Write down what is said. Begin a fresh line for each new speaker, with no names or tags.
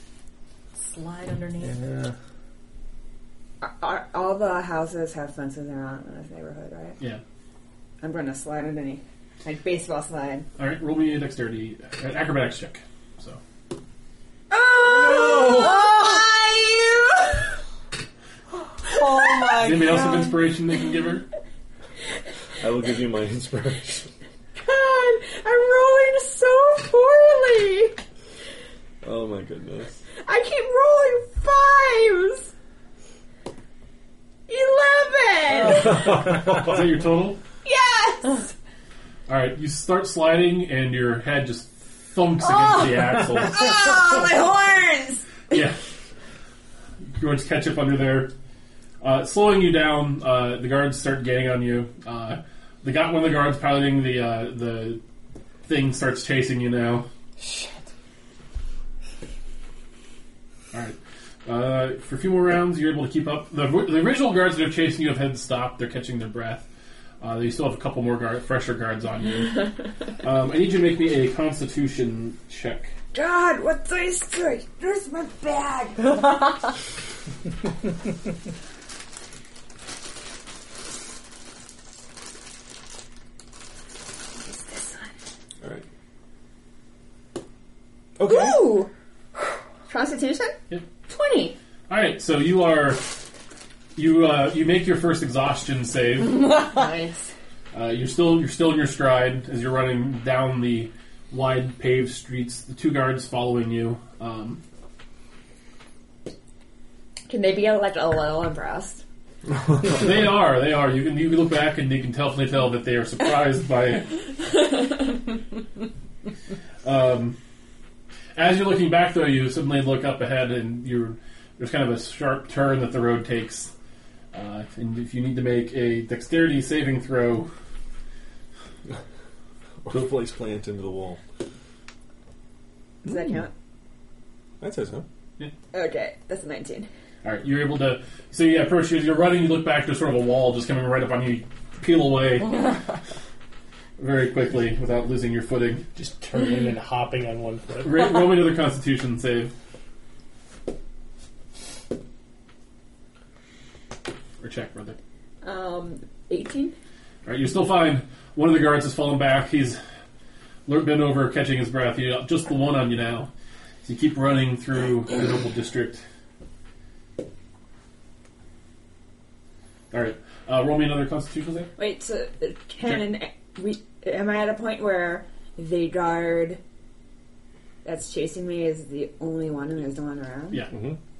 Slide underneath.
yeah,
Are- are- All the houses have fences around in this neighborhood, right?
Yeah.
I'm gonna slide underneath. Like baseball slide.
All right, roll me a dexterity an acrobatics check. So
Oh!
Oh my
anybody else have inspiration they can give her?
I will give you my inspiration.
God, I'm rolling so poorly.
Oh my goodness.
I keep rolling fives. Eleven.
Is that your total?
Yes.
All right, you start sliding, and your head just thumps against the axles.
Oh, my horns.
Yeah. Your words catch up under there. Uh, slowing you down, uh, the guards start getting on you. Uh, the got one of the guards piloting the uh, the thing starts chasing you now. Shit. All right. Uh, for a few more rounds, you're able to keep up. The, the original guards that are chasing you have had stopped. They're catching their breath. Uh, you still have a couple more guard, fresher guards on you. um, I need you to make me a Constitution check.
God, what's I strike? There's my bag.
Alright.
Ooh. Constitution.
Yep.
Twenty.
All right, so you are you uh, you make your first exhaustion save.
Nice.
Uh, you're still you're still in your stride as you're running down the wide paved streets. The two guards following you. Um,
Can they be uh, like a little impressed?
they are they are. You can you can look back and you can definitely tell that they are surprised by it. Um, as you're looking back, though, you suddenly look up ahead and you're there's kind of a sharp turn that the road takes. Uh, and if you need to make a dexterity saving throw.
Or place plant into the wall.
Does that count?
I'd say so.
Okay, that's a nineteen.
All right, you're able to. So yeah, first you're, you're running. You look back. There's sort of a wall just coming right up on you. you peel away very quickly without losing your footing.
just turning and hopping on one foot.
Ra- roll me another Constitution save. Or check, brother.
Um, eighteen.
All right, you're still fine. One of the guards has fallen back. He's lur- bent over, catching his breath. You just the one on you now. So you keep running through the noble district. All right, uh, roll me another Constitution save.
Wait, so uh, can we? Am I at a point where the guard that's chasing me is the only one and there's no one around,
Yeah.